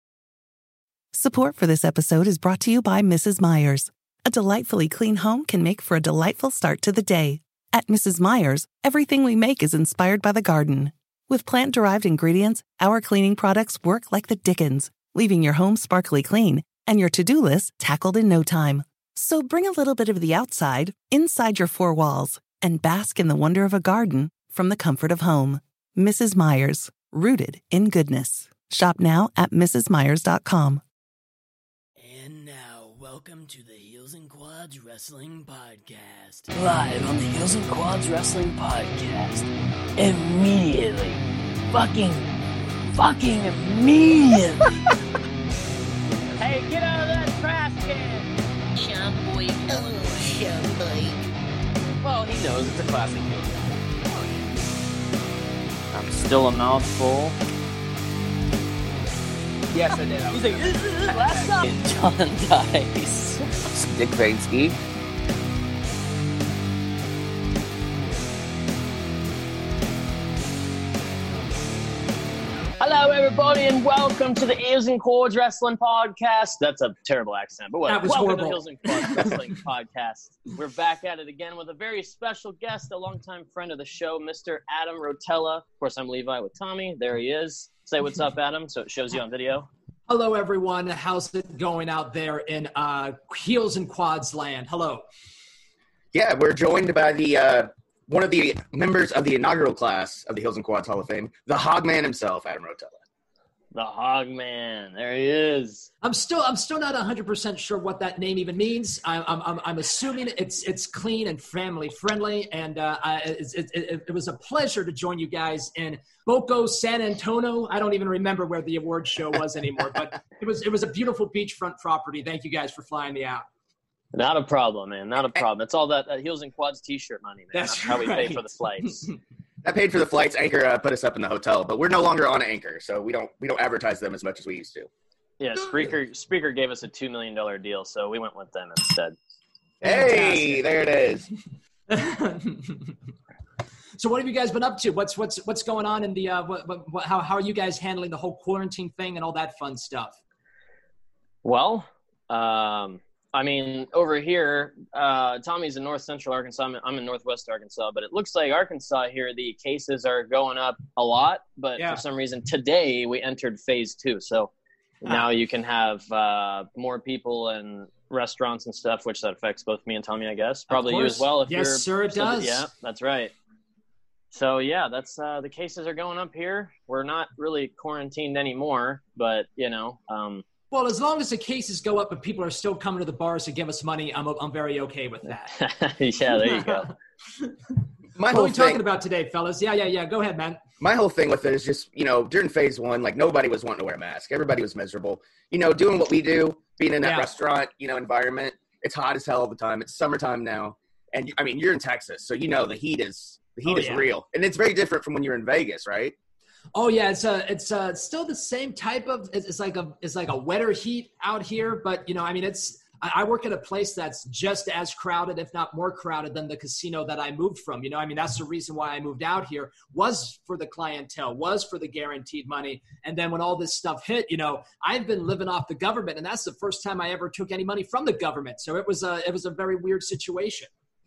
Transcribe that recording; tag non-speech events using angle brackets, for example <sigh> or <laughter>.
Support for this episode is brought to you by Mrs. Meyer's. A delightfully clean home can make for a delightful start to the day. At Mrs. Meyer's, everything we make is inspired by the garden. With plant derived ingredients, our cleaning products work like the Dickens, leaving your home sparkly clean and your to do list tackled in no time. So bring a little bit of the outside inside your four walls and bask in the wonder of a garden from the comfort of home. Mrs. Meyer's, rooted in goodness. Shop now at mrsmeyers.com. And now, welcome to the Heels and Quads Wrestling Podcast. Live on the Heels and Quads Wrestling Podcast. Immediately. Fucking, fucking immediately. <laughs> Hey, get out of that trash can! Sean Boy, hello, Sean Boy. Well, he knows it's a classic heel. I'm still a mouthful. Yes, I did. He's like, this is last time. John Dice. Dick Vansky. Hello, everybody, and welcome to the Ears and Chords Wrestling Podcast. That's a terrible accent, but whatever. That was welcome horrible. to the Ears and Chords <laughs> Wrestling Podcast. We're back at it again with a very special guest, a longtime friend of the show, Mr. Adam Rotella. Of course, I'm Levi with Tommy. There he is. Say what's up, Adam, so it shows you on video. Hello, everyone. How's it going out there in uh, Heels and Quads land? Hello. Yeah, we're joined by the uh, one of the members of the inaugural class of the Heels and Quads Hall of Fame, the Hogman himself, Adam Rotella. The Hogman. There he is. I'm still I'm still not 100 percent sure what that name even means. I'm I'm, I'm, I'm assuming it's it's clean and family friendly, and uh, I, it, it, it, it was a pleasure to join you guys in Boco San Antonio. I don't even remember where the award show was anymore, but it was it was a beautiful beachfront property. Thank you guys for flying me out. Not a problem, man. Not a problem. It's all that, that Heels and Quads T-shirt money, man. That's how we pay for the flights. <laughs> I paid for the flights. Anchor uh, put us up in the hotel, but we're no longer on Anchor, so we don't we don't advertise them as much as we used to. yeah, Spreaker Spreaker gave us a two million dollar deal, so we went with them instead. Hey, there it is. <laughs> so what have you guys been up to? What's what's what's going on in the uh, what, what, what, how how are you guys handling the whole quarantine thing and all that fun stuff? Well, um, I mean, over here, uh, Tommy's in North Central Arkansas. I'm, I'm in Northwest Arkansas, but it looks like Arkansas here, the cases are going up a lot. But Yeah. for some reason, today we entered phase two, so Ah. now you can have uh, more people and restaurants and stuff, which that affects both me and Tommy, I guess. Probably you as well. If Yes, you're sir, it does. Yeah, that's right. So yeah, that's uh, the cases are going up here. We're not really quarantined anymore, but you know, um, Well, as long as the cases go up and people are still coming to the bars to give us money, I'm I'm very okay with that. <laughs> yeah, there you go. My what are whole we talking about today, fellas? Yeah, yeah, yeah. Go ahead, man. my whole thing with it is just you know during phase one, like nobody was wanting to wear a mask. Everybody was miserable. You know, doing what we do, being in that Yeah. restaurant, you know, environment. It's hot as hell all the time. It's summertime now, and I mean you're in Texas, so you know the heat is the heat Oh, is yeah. real, and it's very different from when you're in Vegas, right? Oh yeah, it's a it's a, still the same type of it's, it's like a it's like a wetter heat out here, but you know, I mean it's I, I work at a place that's just as crowded, if not more crowded than the casino that I moved from. You know, I mean that's the reason why I moved out here was for the clientele, was for the guaranteed money. And then when all this stuff hit, you know, I've been living off the government, and that's the first time I ever took any money from the government. So it was a it was a very weird situation.